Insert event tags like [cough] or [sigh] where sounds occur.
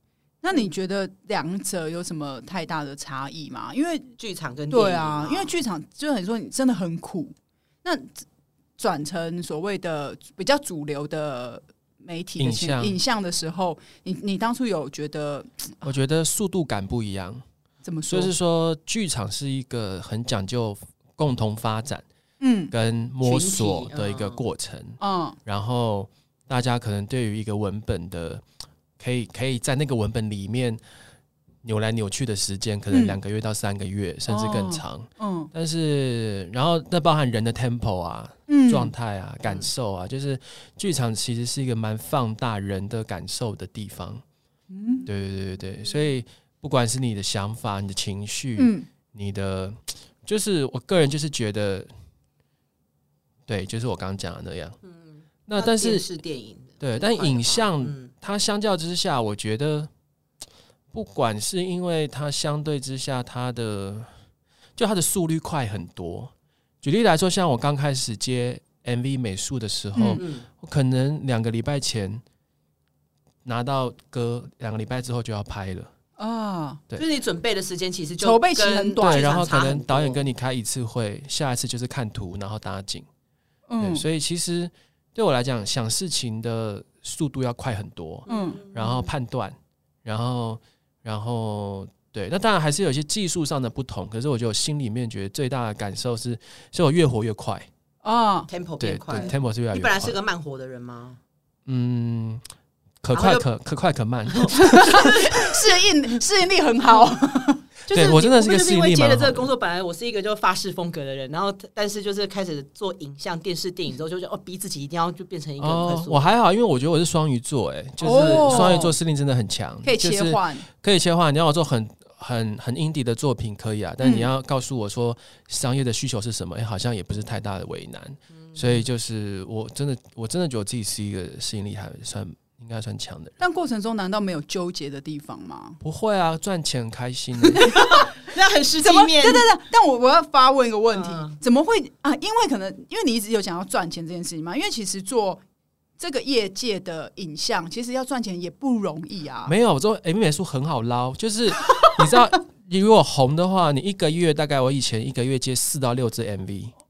那你觉得两者有什么太大的差异吗？因为剧场跟电影对啊，因为剧场就很说你真的很苦，那转成所谓的比较主流的媒体的影形像影像的时候，你你当初有觉得我觉得速度感不一样，怎么所说？以是说剧场是一个很讲究共同发展嗯跟摸索群体的一个嗯过程。嗯然后大家可能对于一个文本的，可以可以在那个文本里面扭来扭去的时间，可能嗯两个月到三个月，甚至更长。嗯但是，然后那包含人的 tempo 啊、嗯状态啊、感受啊，就是剧场其实是一个蛮放大人的感受的地方。嗯对对对对对，所以不管是你的想法、你的情绪、嗯你的，就是我个人就是觉得，对，就是我刚刚讲的那样。嗯，那但是是电影的对但影像嗯它相较之下，我觉得不管是因为它相对之下，它的就它的速率快很多。举例来说，像我刚开始接 MV 美术的时候，嗯嗯，我可能两个礼拜前拿到歌，两个礼拜之后就要拍了。啊对就是你准备的时间其实就筹备期跟很短对，剧场然后差可能很多导演跟你开一次会，下一次就是看图，然后搭景。对，嗯所以其实对我来讲，想事情的速度要快很多。嗯然后判断，然后然后对，那当然还是有一些技术上的不同，可是我觉得我心里面觉得最大的感受是，是我越活越快，啊 tempo 对变对快。 ，tempo 是越来你越本快来，是个慢活的人吗？嗯，可然后快又哦可可快 [laughs] 可慢，适应适应力很 [laughs] 好，就是对我真的你是个就是吸引因为力接蛮了好这个的工作，本来我是一个就发式风格的人，然后但是就是开始做影像、电视、电影之后，就觉得哦，逼自己一定要就变成一个很快哦，速。我还好，因为我觉得我是双鱼座，哎，就是哦双鱼座司令真的很强，可以就切是换，可以切换，你要我做很。很很 indie 的作品可以啊，但嗯你要告诉我说商业的需求是什么，哎、好像也不是太大的为难。所以就是我真的我真的觉得我自己是一个吸引力还算应该算强的人。但过程中难道没有纠结的地方吗？不会啊，赚钱很开心、啊那很实际怎么？对面，对对，但我我要发问一个问题，嗯怎么会啊？因为可能因为你一直有想要赚钱这件事情嘛，因为其实做这个业界的影像，其实要赚钱也不容易啊。没有，我做 M 美术很好捞，就是你知道，你如果红的话，你一个月大概我以前一个月接四到六支 MV，